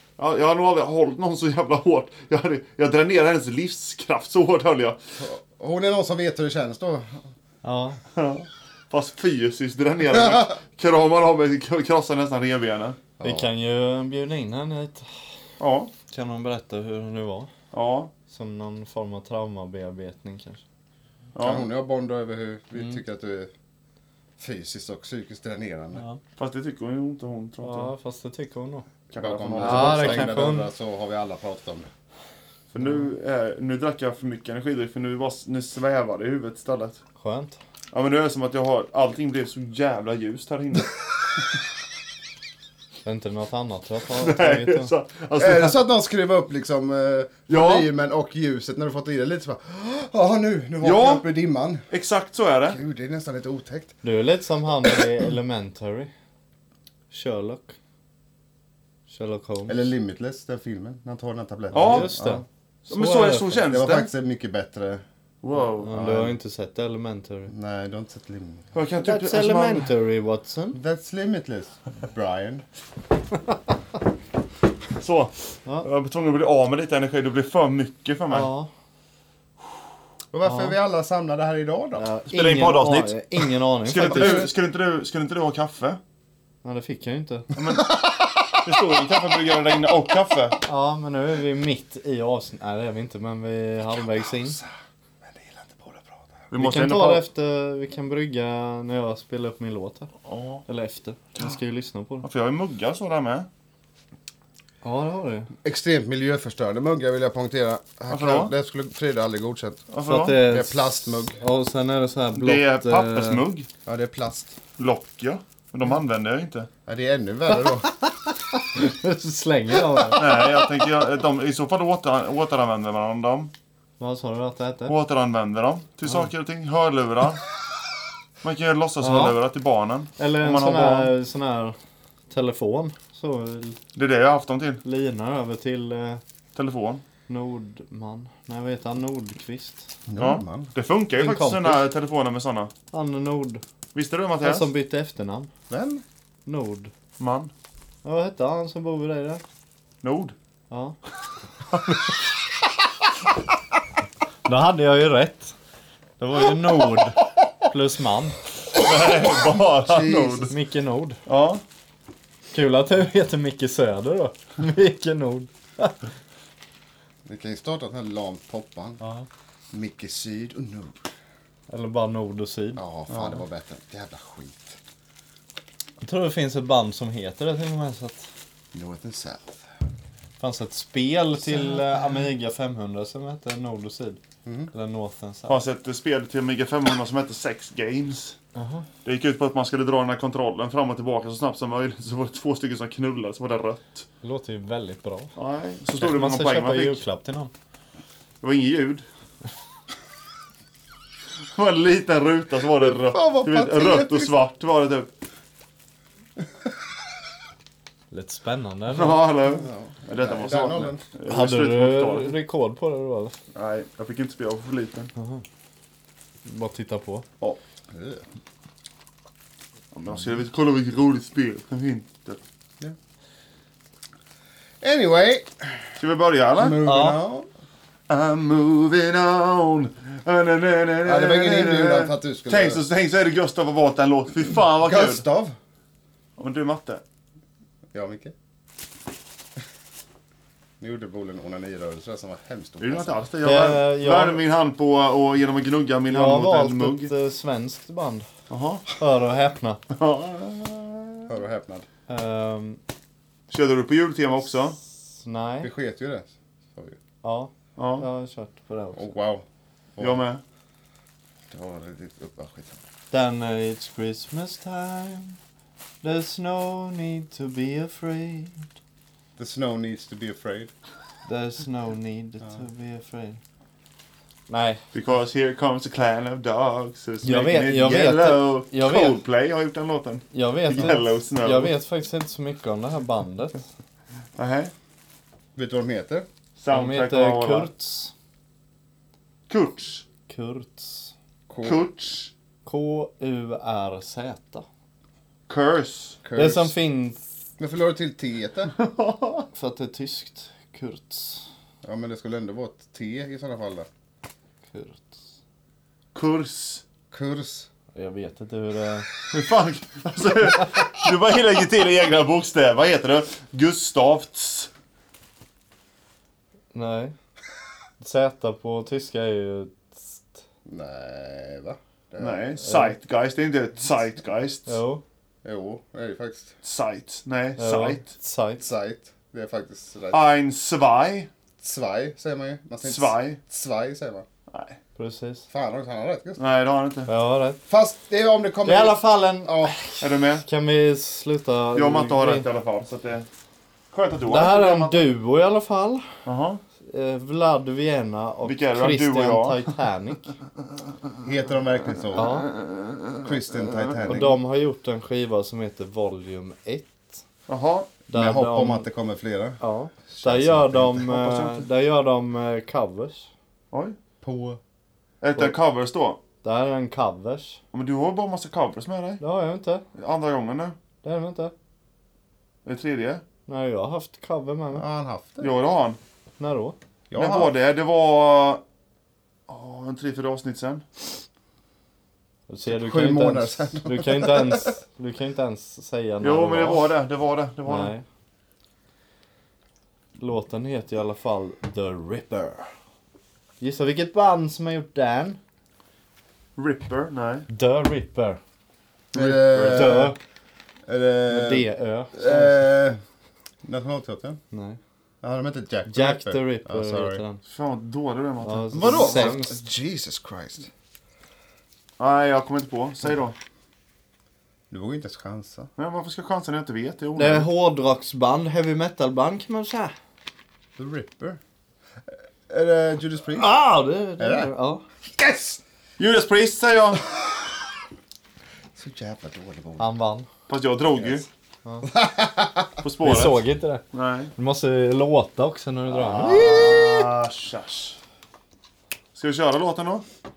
Ja, jag har nog aldrig hållit någon så jävla hårt. Jag, hade, jag dränerade hennes livskraft så hårt höll jag. Hon är någon som vet hur det känns då. Ja. Fast fysiskt dränerade jag. Kramade av mig, k- krossade nästan revbenen. Vi kan ju bjuda in henne hit. Ja. Kan hon berätta hur hon nu var? Ja. Som någon form av traumabearbetning kanske. Ja. ja. Hon och jag bondade över hur vi Mm. tycker att du är fysiskt och psykiskt dränerande. Ja, Fast det tycker hon ju inte hon tror jag. ja fast det tycker hon nog. Kan jag Bakom få någon- Ja, det stängda kanske hon- dörrar så har vi alla pratat om det. För nu, är, nu drack jag för mycket energidryck för nu, bara, nu svävar det i huvudet istället. Skönt. Ja men nu är det som att jag har, allting blev så jävla ljust här inne. Det är inte något annat jag har Nej, tagit då. så, alltså, Är det så att någon skruvar upp liksom eh, Ja. volymen och ljuset när du fått i det lite så bara, Ja nu, nu vaknar Ja. jag upp i dimman. exakt så är det. Gud, det är nästan lite otäckt. Du är lite som han i Elementary. Sherlock. Sherlock Holmes. Eller Limitless, den filmen, när han tar den här tabletten. Ja, Just det. Så men så, är, det så faktiskt. Det var känns det. faktiskt mycket bättre. Wow. Ja, du har ju inte sett Elementary. Typ Nej, du har inte sett Limitless. Jag kan typ, That's alltså, man, Elementary Watson. That's Limitless, Brian. alltså, så. Ja. Jag var tvungen att bli av med lite energi, det blev för mycket för mig. Ja. Och varför är vi alla samlade här idag då? Ja, Spela in ingen poddavsnitt. aning- Ingen aning Skulle, inte faktiskt. du, skulle, inte du, skulle inte du ha kaffe? Ja, det fick jag ju inte. Det står ju en kaffebryggare där inne och kaffe. Ja, men nu är vi mitt i avsnittet. Nej, det är vi inte, men vi är halvvägs in. Men det gillar inte båda att prata. Vi Vi måste kan ändå ta det pa- efter, vi kan brygga när jag spelar upp min låt här. Ja. Eller efter. Jag ska ju lyssna på den. Ja, för jag har ju muggar så där med. Ja, det har du ju. Extremt miljöförstörande muggar vill jag poängtera. Här Varför kan- då? Det skulle Frida aldrig godkänt. Varför Så att då? det, är Det är plastmugg. Ja, Och sen är det så här blått. Det är eh, pappersmugg. Ja, det är plast. Lock ja. Men de använder jag inte. Ja, det är ännu värre då. Så slänger jag den. Nej, jag tänker jag, de, i så fall åter, återanvänder man dem. Vad sa du att det hette? Återanvänder dem till saker och ting. Hörlurar. Man kan ju låtsas Ja. hörlurar till barnen. Eller om en man har sån här, sån här telefon. Så Det är det jag har haft dem till. lina över till eh, Telefon. Nordman. Nej, vad heter han? Nordqvist. Nordman. Det funkar ju Min faktiskt kompis. sådana här telefoner med sådana. Han Nord. Visste du Han Mattias? som bytte efternamn. Vem? Nord. Man. Ja, vad hette han som bor vid dig där? Nord. Ja. Då hade jag ju rätt. Det var ju Nord plus man. Bara Nord. Jesus. Micke Nord. Ja. Kul att du heter Micke Söder då. Micke Nord. Vi kan ju starta den här lamt poppan. Micke Syd och Nord. Eller bara Nord och Syd. Ja, fan det var bättre. Jävla skit. Jag tror det finns ett band som heter det till och med. Så att North and South. det fanns ett spel till eh, Amiga 500 som hette Nord och Syd. Mm. Eller North and Det South. fanns ett spel till Amiga 500 som hette Sex Games. Det gick ut på att man skulle dra den här kontrollen fram och tillbaka så snabbt som möjligt. Så var det två stycken som knullade, så var det rött. Det låter ju väldigt bra. Nej. Så stod det hur man många ska poäng köpa man fick. julklapp till någon. Det var inget ljud. Det var en liten ruta så var det rött. Fan, vad Du vet, patetiskt. rött och svart var det typ. Lite spännande. ändå. Ja, eller ja. Detta var I den åldern. så. Det var Hade slut på du 80-talet. rekord på det då? Nej, jag fick inte spela, jag var för liten. Bara titta på. Ja. Ugh. Men jag skulle vilja kolla vilket roligt spel som finns. Anyway. Ska vi börja eller? Moving Ja. on. I'm moving on. Ja, det var ingen inbjudan för att du skulle- Tänk så, tänk så är det Gustav och Vatan låt. Fy fan vad kul. Gustav. Ja, Men du Matte. Ja, Micke. Nu gjorde Bolen onanirörelser som var hemskt Det gjorde jag inte alls det. Jag Det- värde jag- värde min hand på och genom att gnugga min Jag har hand mot en valt mugg. ett eh, svenskt band. Jaha. Hör och häpna. Hör och häpnad. Ehm, Körde du på jultema också? Vi nej. sket ju det. sa vi. Ja, jag Ja. har kört på det också. Oh, wow. Jag med. Det var riktigt upp... ah, skitsamma. Then uh, it's Christmas time. There's no need to be afraid. The snow needs to be afraid. There's no need to be afraid. Nej, Because here comes a clan of dogs. who's Jag making vet- it jag vet- yellow. jag vet. Coldplay har gjort den låten. jag vet, Yellow inte, snow. jag vet faktiskt inte så mycket om det här bandet. Nähä. Vet du vad de heter? De Soundtrack heter av- Kurtz. Kurtz. Kurtz. K- Kurtz. K-U-R-Z. Curse. Det som Curse. finns Varför la du till T där? för att det är tyskt. Kurtz. Ja, men det skulle ändå vara ett T i sådana fall. Där. Kurtz. Kurs. Kurs. Jag vet inte hur det... Hur fan... Alltså, du bara lägger till egna bokstäver. Vad heter det? Gustavts. Nej. Z på tyska är ju... tst. Nej, va? Det är, Nej, Zeitgeist. Det är inte ett Zeitgeist. Jo. Jo, det är ju faktiskt Zeit. Nej, jo, Zeit. Zeit. sajt. Det är faktiskt rätt. Ein Zwei. Svaj säger man ju. Man säger inte Ah. Zwei. Svaj säger man. Nej, Precis. Fan, han har rätt just. Nej det har han inte. Ja, rätt. Fast det är om det kommer... Det är i alla fall en... Ja, Är du med? Kan vi sluta... Jag och Matte har rätt i alla fall. Så att det... Skönt att du har Det här rätt, är en Matte. duo i alla fall. Jaha. Eh, Vlad Vienna och Vilka är det då? Du och Christian jag? Titanic. heter de verkligen så? Ja. Kristen Titanic. Och de har gjort en skiva som heter Volume 1. Jaha. Där Med hopp de, om att det kommer flera. Ja. Där gör, de, Hoppas jag eh, inte. där gör de eh, covers. Oj. På... Är det covers då? Det här är en covers. Ja, Men du har bara massa covers med dig. Det har jag inte. Andra gången nu. Det är det inte. Är det tredje? Nej, jag har haft cover med Ja, mig. han haft det. Ja det har han. När då? Jag När har var det? Det var... Oh, en tre, fyra avsnitt sen. Du ser, Sju du kan ju inte månader ens, sedan. Du kan ju inte ens, du kan ju inte ens säga när Jo men det var det. Det var det. det, var det. Nej. Låten heter i alla fall The Ripper. Gissa vilket band som har gjort den? Ripper? Nej. The Ripper. Eh, Är det... The. Är det... D-Ö. Eh, Nationalteatern? Nej. Ja, de heter Jack the Jack the Ja, Ripper heter sorry. den. Fan vad dålig du är Matte. Ja, Vadå? Sämst. Jesus Christ. Nej jag kommer inte på. Säg då. Du vågar inte ens chansa. Men varför ska jag chansa när jag inte vet? Det är Det är onödigt. hårdrocksband, heavy metal-band kan man säga. The Ripper? Eh, Är det Judas Priest? Ah, det, det, Är det? Ja. Yes! Judas Priest säger jag. Så jävla dålig på Han vann. Fast jag drog ju. På spåret. Vi såg inte det. Nej. Du måste låta också när du drar. Ah, Asch, asch. Ska vi köra låten då?